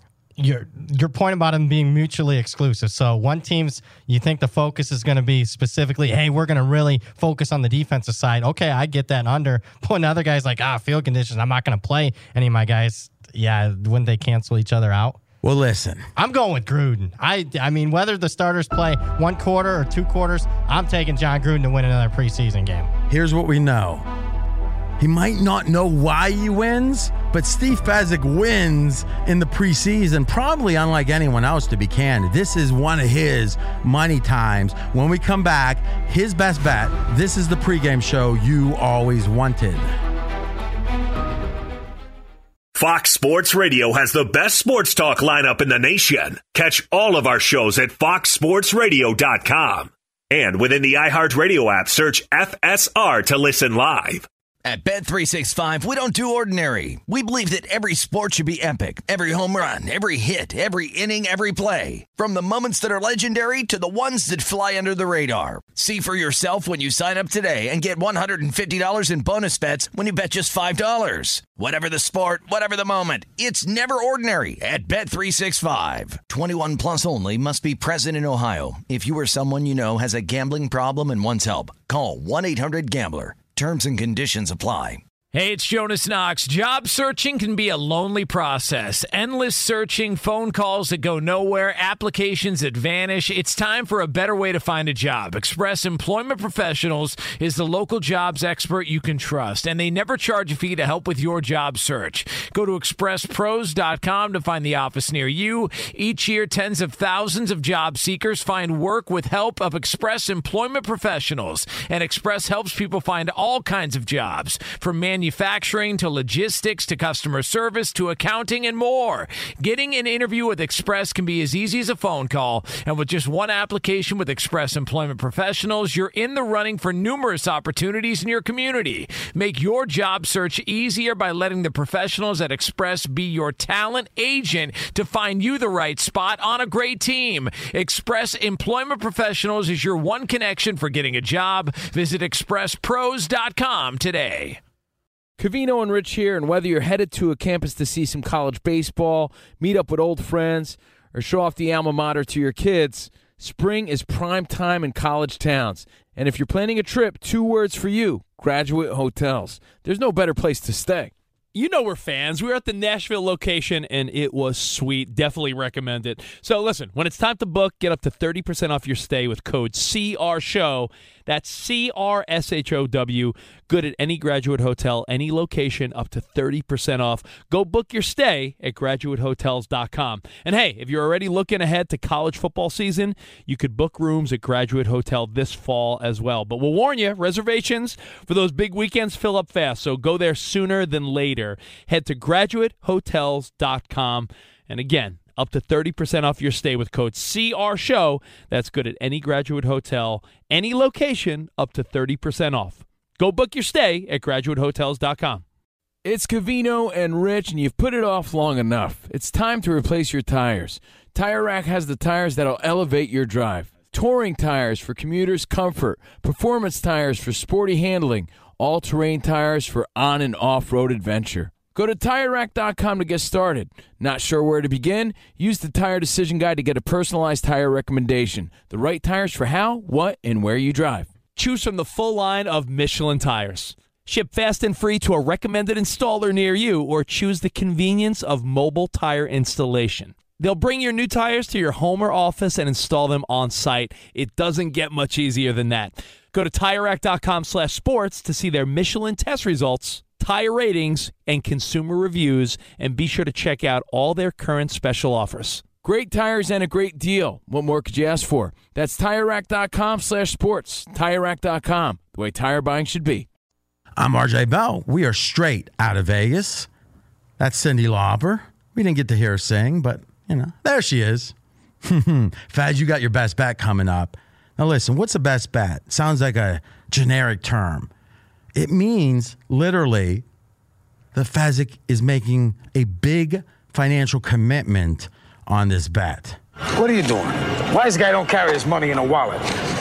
your your point about them being mutually exclusive. So one team's you think the focus is going to be specifically, hey, we're going to really focus on the defensive side. Okay, I get that under. But another guy's like, ah, field conditions, I'm not going to play any of my guys. Yeah, wouldn't they cancel each other out? Well, listen. I'm going with Gruden. I I mean, whether the starters play one quarter or two quarters, I'm taking Jon Gruden to win another preseason game. Here's what we know. He might not know why he wins, but Steve Fezzik wins in the preseason, probably unlike anyone else, to be candid. This is one of his money times. When we come back, his best bet this is the pregame show you always wanted. Fox Sports Radio has the best sports talk lineup in the nation. Catch all of our shows at foxsportsradio.com. And within the iHeartRadio app, search FSR to listen live. At Bet365, we don't do ordinary. We believe that every sport should be epic. Every home run, every hit, every inning, every play. From the moments that are legendary to the ones that fly under the radar. See for yourself when you sign up today and get $150 in bonus bets when you bet just $5. Whatever the sport, whatever the moment, it's never ordinary at Bet365. 21 plus only must be present in Ohio. If you or someone you know has a gambling problem and wants help, call 1-800-GAMBLER. Terms and conditions apply. Hey, it's Jonas Knox. Job searching can be a lonely process. Endless searching, phone calls that go nowhere, applications that vanish. It's time for a better way to find a job. Express Employment Professionals is the local jobs expert you can trust, and they never charge a fee to help with your job search. Go to expresspros.com to find the office near you. Each year, tens of thousands of job seekers find work with help of Express Employment Professionals, and Express helps people find all kinds of jobs from manufacturing manufacturing to logistics to customer service to accounting and more. Getting an interview with Express can be as easy as a phone call, and with just one application with Express Employment Professionals, you're in the running for numerous opportunities in your community. Make your job search easier by letting the professionals at Express be your talent agent to find you the right spot on a great team. Express Employment Professionals is your one connection for getting a job. Visit expresspros.com today. Covino and Rich here, and whether you're headed to a campus to see some college baseball, meet up with old friends, or show off the alma mater to your kids, spring is prime time in college towns. And if you're planning a trip, two words for you graduate hotels. There's no better place to stay. You know we're fans. We were at the Nashville location and it was sweet. Definitely recommend it. So listen, when it's time to book, get up to 30% off your stay with code CR Show. That's C R S H O W. Good at any graduate hotel, any location, up to 30% off. Go book your stay at graduatehotels.com. And hey, if you're already looking ahead to college football season, you could book rooms at Graduate Hotel this fall as well. But we'll warn you, reservations for those big weekends fill up fast, so go there sooner than later. Head to graduatehotels.com. And again, up to 30% off your stay with code CR Show. That's good at any graduate hotel, any location, up to 30% off. Go book your stay at graduatehotels.com. It's Covino and Rich, and you've put it off long enough. It's time to replace your tires. Tire Rack has the tires that'll elevate your drive. Touring tires for commuters' comfort, performance tires for sporty handling, all terrain tires for on and off road adventure. Go to TireRack.com to get started. Not sure where to begin? Use the Tire Decision Guide to get a personalized tire recommendation. The right tires for how, what, and where you drive. Choose from the full line of Michelin tires. Ship fast and free to a recommended installer near you, or choose the convenience of mobile tire installation. They'll bring your new tires to your home or office and install them on site. It doesn't get much easier than that. Go to TireRack.com slash sports to see their Michelin test results, tire ratings, and consumer reviews, and be sure to check out all their current special offers. Great tires and a great deal. What more could you ask for? That's TireRack.com slash sports. TireRack.com, the way tire buying should be. I'm RJ Bell. We are straight out of Vegas. That's Cyndi Lauper. We didn't get to hear her sing, but, you know, there she is. Faz, you got your best bet coming up. Now, listen, what's a best bet? Sounds like a generic term. It means literally the Fezzik is making a big financial commitment on this bet. What are you doing? Why is this guy don't carry his money in a wallet?